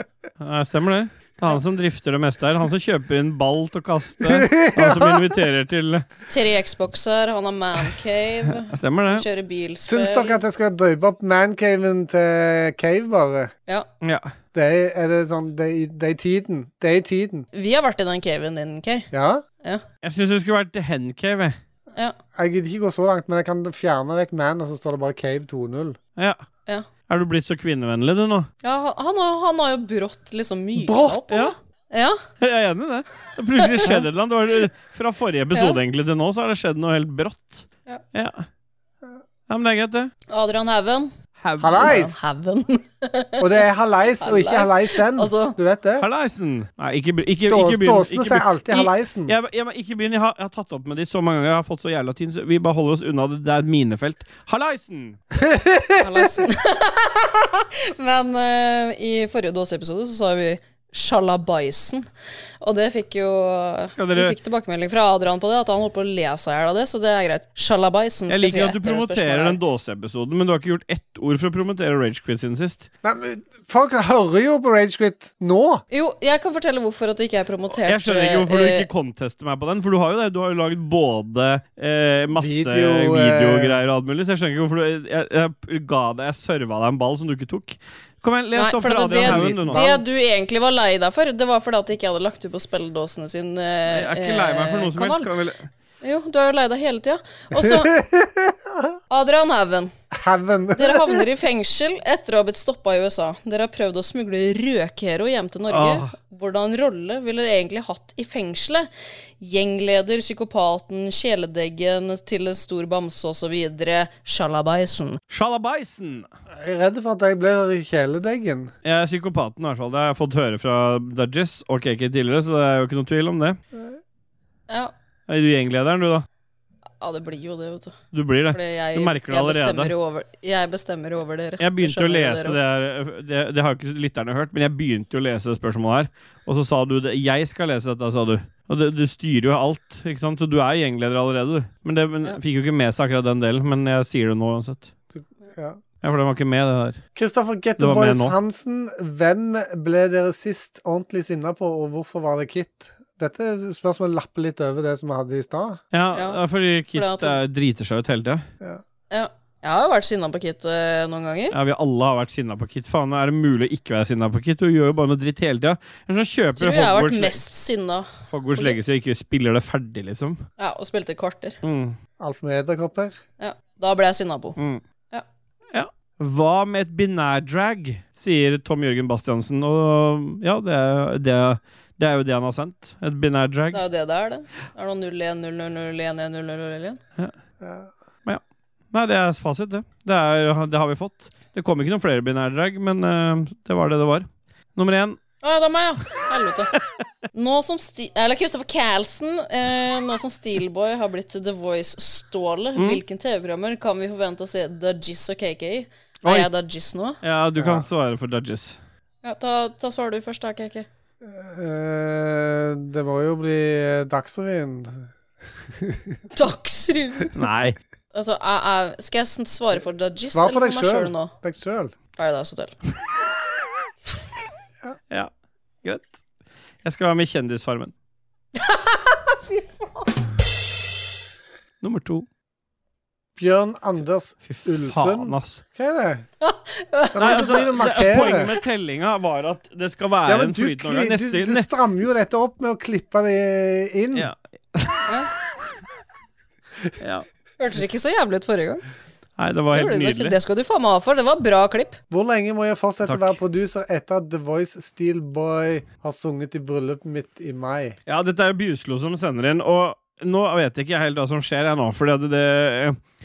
Ja, stemmer det. Det er han som drifter det meste her. Han som kjøper inn ball til å kaste. Han som inviterer til Tre Xboxer, han har Mancave, Stemmer det. kjører bilspill. Syns dere at jeg skal døype opp mancaven til cave, bare? Ja. Ja. Det er, er det sånn Det er i- det er i tiden. Det er i tiden. Vi har vært i den caven din, Kay. Ja? Ja. Jeg syns det skulle vært Hencave. jeg. ja. Jeg gidder ikke gå så langt, men jeg kan fjerne vekk man, og så står det bare Cave 2.0. Ja. Ja. Er du blitt så kvinnevennlig, du, nå? Ja, han- han, har- han har jo brått liksom myka Brått? opp. Ja. Jeg er enig i det. Det har plutselig skjedd et eller annet. Det var, fra forrige episode egentlig til nå, så har det skjedd noe helt brått. Ja. Ja, ja men det er greit, det. Adrian Haugen. Hallais! Haugen. Og det er hallais og ikke halleisen. Altså- Du vet det? Hallaisen! Nei, ikke, be- ikke, Dås- ikke begynn. Dåsene ikke sier begynn. alltid halleisen. I- Jeg, jeg, ikke begynn. Jeg har, jeg har tatt opp med ditt så mange ganger. Jeg har fått så jævla tynn, så vi bare holder oss unna det. Det er et minefelt. Hallaisen! Hallaisen. Men eh, i forrige Dåse-episode så sa vi Sjalabaisen. Og det fikk jo Skal Vi dere- fikk tilbakemelding fra Adrian på det, at han holdt på å le seg i hjel av det, så det er greit. Sjalabaisen. Jeg skal si liker at du etter det promoterer spørsmålet her. den Dåse-episoden, men du har ikke gjort ett ord for å promotere Ragequit siden sist. Nei, men folk hører jo på Ragequit nå. Jo, jeg kan fortelle hvorfor at det ikke er promotert. Jeg skjønner ikke hvorfor du eh, ikke contester meg på den, for du har jo det. Du har jo lagd både eh, masse Video, eh, videogreier og alt mulig, så jeg skjønner ikke hvorfor du Jeg, jeg ga deg Jeg serva deg en ball som du ikke tok. Kom igjen, les Nei, opp for for at det, Adrian Haugen, du nå. det du egentlig var lei deg for, det var fordi at jeg ikke hadde lagt ut på spilledåsene sin eh, Jeg er ikke lei meg for noe som kanal. helst. Kan vel... Jo, du er jo lei deg hele tida. Og så Adrian Haugen. Heaven. Dere havner i fengsel etter å ha blitt stoppa i USA. Dere har prøvd å smugle røkhero hjem til Norge. Ah. Hvordan rolle ville dere egentlig hatt i fengselet? Gjengleder, psykopaten, kjæledeggen til en stor bamse osv. Sjalabaisen. Shalabaisen! Jeg er redd for at jeg blir kjæledeggen. Jeg er psykopaten, i hvert fall. Det har jeg fått høre fra Dudges og KK tidligere, så det er jo ikke noe tvil om det. Ja. Er du gjenglederen, du, da? ja, det blir jo det, vet du. Du blir det. Fordi jeg, Du merker det jeg allerede. Bestemmer jo over, jeg bestemmer jo over dere. Jeg begynte å skjønner jo lese det dere her det, det har jo ikke lytterne hørt, men jeg begynte jo å lese det spørsmålet her. Og så sa du det. 'Jeg skal lese dette', sa du. Og det, du styrer jo alt, ikke sant? så du er gjengleder allerede, du. Men det men, Ja. fikk jo ikke med seg akkurat den delen, men jeg sier det nå uansett. Ja. Ja. Ja, for den var ikke med, det der. Kristoffer Get the Det var med Boys nå. Hansen, hvem ble dere sist ordentlig sinna på, og hvorfor var det Kit? Dette spørsmålet lapper litt over det som vi hadde i stad. Ja, Ja. ja, fordi Kit at- eh, driter seg ut hele tida. Ja. Jeg har jo vært sinna på Kit eh, noen ganger. Ja, vi alle har vært sinna på Kit. Faen, er det mulig å ikke være sinna på Kit? Hun gjør jo bare noe dritt hele tida. Hun kjøper Tror jeg har vært Hogwarts, mest sinna. Hogwarts på Legacy og ikke spiller det ferdig, liksom. Ja, og spilte kvarter. Mm. Alt med edderkopper. Ja. Da ble jeg sinna på. Mm. Ja. Ja. Hva med et binærdrag, sier Tom Jørgen Bastiansen. Og ja, det er, det, er- det er jo det han har sendt. Et binærdrag. Det er jo det det er, det. Det er noe 0-1-0-0-0-1-1-0-0-1. Nei, det er fasit, det. Det, er, det har vi fått. Det kom ikke noen flere binærdrag, men eh, det var det det var. Nummer én. Å ja, det er meg, ja. Helvete. Nå som Sti Eller Christopher Carlsen, eh, nå som Steelboy har blitt The Voice-stålet, Mm. hvilken TV-programmer kan vi forvente å se The Jizz og KK i? Oi. Er jeg The Jizz nå? Ja, du kan svare for Dudges. Ja, ta, ta svar du først, da, KK. Eh, det må jo bli eh, Dagsrevyen. Dagsrevyen. Nei. Altså, jeg, jeg, skal jeg s- svare for The Jizz Svar for eller deg for meg sjøl sjøl. nå? Deg sjøl. Paradise Hotel. Ja, greit. Jeg skal være med i Kjendisfarmen. Nummer to. Bjørn Anders Fy Ulsund. faen, ass. Hva er det? Han Nei, er altså, som driver og det- poenget markerer. med tellinga var at det skal være Ja, men en du, flytende kli- overgang. du, Neste, du neste strammer jo dette opp med å klippe det inn. ja. ja. Hørtes ikke så jævlig ut forrige gang. Nei, det var Det, helt gjorde det, ikke. nydelig. det skal du faen meg ha for. Det var bra klipp. Hvor lenge må jeg fortsette Takk. å være producer etter at The Voice Steel Boy har sunget i bryllupet mitt i mai? Ja, dette er jo Bjuslo som sender inn, og nå vet jeg ikke helt hva som skjer jeg nå, fordi at det eh,